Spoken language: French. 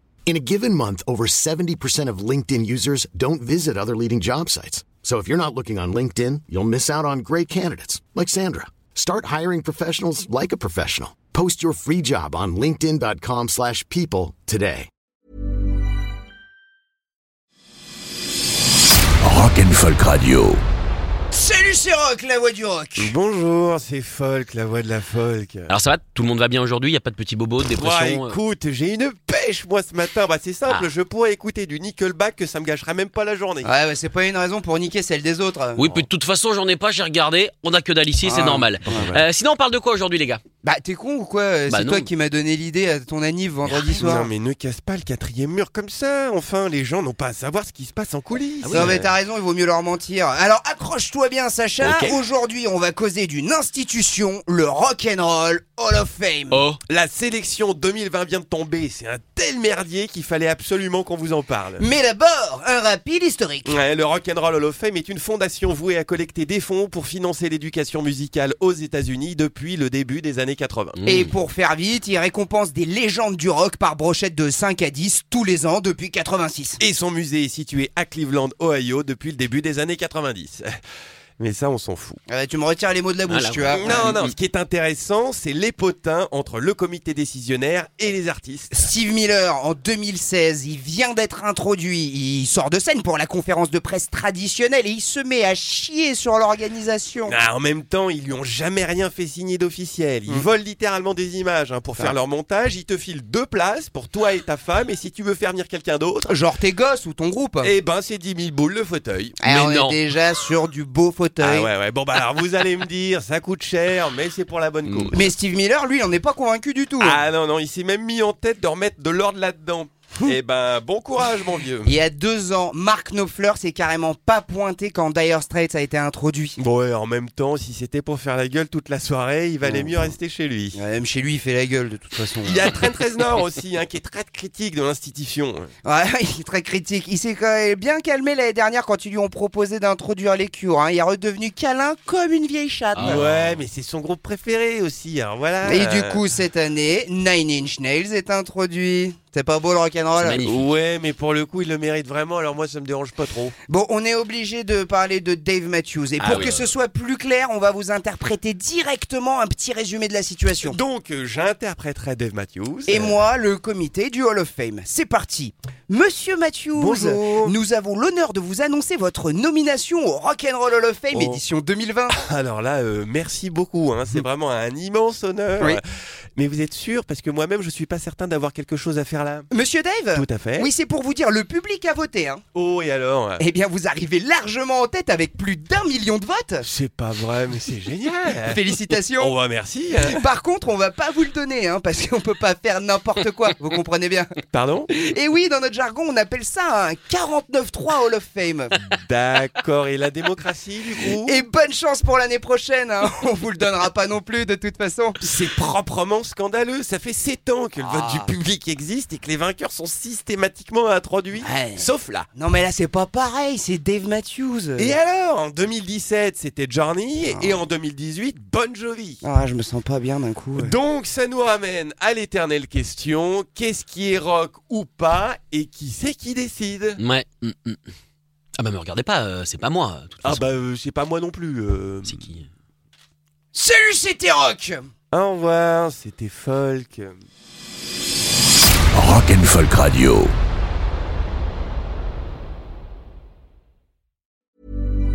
In a given month, over 70% of LinkedIn users don't visit other leading job sites. So if you're not looking on LinkedIn, you'll miss out on great candidates like Sandra. Start hiring professionals like a professional. Post your free job on linkedin.com/people slash people today. Rock'n'Folk Radio. Salut c'est Rock, la voix du rock Bonjour, c'est Folk, la voix de la Folk. Euh, Ah, Alors ça va, tout le monde va bien aujourd'hui, il n'y a pas de petits bobos, de Ouah, dépression. euh, écoute, j'ai une pêche moi ce matin. Bah c'est simple, Ah. je pourrais écouter du Nickelback que ça me gâchera même pas la journée. Ouais bah c'est pas une raison pour niquer celle des autres Oui, puis de toute façon, j'en ai pas, j'ai regardé, on a que dalle ici, c'est Ah, normal. Euh, sinon, on parle de quoi aujourd'hui, les gars Bah t'es con ou quoi C'est Bah non. Ah, toi qui m'as donné l'idée à ton anniv vendredi soir Non Ah, mais ne casse pas le quatrième mur comme ça. Enfin, les gens n'ont pas à savoir ce qui se passe en Ah coulisses. non Ah mais t'as raison, il vaut mieux leur mentir. Alors accroche-toi bien Sacha, Ok. aujourd'hui on va causer d'une institution, le Rock'n'Roll Hall of Fame. Oh, La sélection 2020 vient de tomber. C'est un tel merdier qu'il fallait absolument qu'on vous en parle. Mais d'abord, un rapide historique. Ouais, le Rock'n'Roll Hall of Fame est une fondation vouée à collecter des fonds pour financer l'éducation musicale aux États-Unis depuis le début des années 80. Mmh. Et pour faire vite, il récompense des légendes du rock par brochette de 5 à 10 tous les ans depuis 86. Et son musée est situé à Cleveland, Ohio, depuis le début des années 90. Mais ça, on s'en fout. Euh, tu me retires les mots de la bouche, là, tu vois. Non, non, ce qui est intéressant, c'est les potins entre le comité décisionnaire et les artistes. Steve Miller, en 2016, il vient d'être introduit, il sort de scène pour la conférence de presse traditionnelle et il se met à chier sur l'organisation. Ah, en même temps, ils lui ont jamais rien fait signer d'officiel. Ils volent littéralement des images hein, pour faire leur montage. Ils te filent deux places pour toi et ta femme. Et si tu veux faire venir quelqu'un d'autre, Genre tes gosses ou ton groupe. eh ben c'est 10 000 boules le fauteuil. Eh, on mais est non. déjà sur du beau fauteuil. Ah ouais, ouais. Bon, bah alors vous allez me dire, ça coûte cher, mais c'est pour la bonne cause. Mais Steve Miller, lui, il en est pas convaincu du tout. Ah non, non, il s'est même mis en tête de remettre de l'ordre là-dedans. eh ben, bon courage, mon vieux. Il y a deux ans, Mark Knopfler s'est carrément pas pointé quand Dire Straits a été introduit. Bon, ouais, en même temps, si c'était pour faire la gueule toute la soirée, il valait mieux rester chez lui. Ouais, même chez lui, il fait la gueule de toute façon. Il y a Trent Reznor aussi, hein, qui est très critique de l'institution. Ouais, il est très critique. Il s'est quand même bien calmé l'année dernière quand ils lui ont proposé d'introduire les cures. hein. Il est redevenu câlin comme une vieille chatte. Ah Ouais, mais c'est son groupe préféré aussi, alors voilà. Et Ah. du coup, cette année, Nine Inch Nails est introduit. C'est pas beau le C'est rock'n'roll magnifique. Euh, Ouais, mais pour le coup, il le mérite vraiment, alors moi, ça me dérange pas trop. Bon, on est obligé de parler de Dave Matthews. Et Ah pour oui. que ce soit plus clair, on va vous interpréter directement un petit résumé de la situation. Donc, euh, j'interpréterai Dave Matthews. Et moi, le comité du Hall of Fame. C'est parti. Monsieur Matthews, Bonjour. nous avons l'honneur de vous annoncer votre nomination au Rock'n'Roll Hall of Fame Oh. édition 2020. Alors là, euh, merci beaucoup, hein, c'est vraiment un immense honneur. Mm. Oui. Mais vous êtes sûr, parce que moi-même, je suis pas certain d'avoir quelque chose à faire là. Monsieur Dave Tout à fait. Oui, c'est pour vous dire, le public a voté. Hein. Oh, et alors Eh bien, vous arrivez largement en tête avec plus d'un million de votes. C'est pas vrai, mais c'est génial. Félicitations. Oh, bah merci. hein. Par contre, on va pas vous le donner, hein, parce qu'on peut pas faire n'importe quoi, vous comprenez bien. Pardon Et oui, dans notre jargon, on appelle ça un 49-3 Hall of Fame. D'accord, et la démocratie du coup Et bonne chance pour l'année prochaine, hein. on vous le donnera pas non plus de toute façon. C'est proprement scandaleux, ça fait 7 ans que le vote Ah. du public existe et que les vainqueurs sont systématiquement introduits, Ouais. sauf là. Non mais là c'est pas pareil, c'est Dave Matthews. Et alors, en 2017 c'était Johnny et- et en 2018 Bon Jovi. Ah, je me sens pas bien d'un coup. Donc ça nous ramène à l'éternelle question, qu'est-ce qui est rock ou pas et qui c'est qui décide ouais. mm, mm. Ah bah me regardez pas, euh, c'est pas moi. de toute Ah façon. bah euh, c'est pas moi non plus. euh. C'est qui Salut, c'était Rock Au revoir, c'était folk. Rock'n'Folk Radio.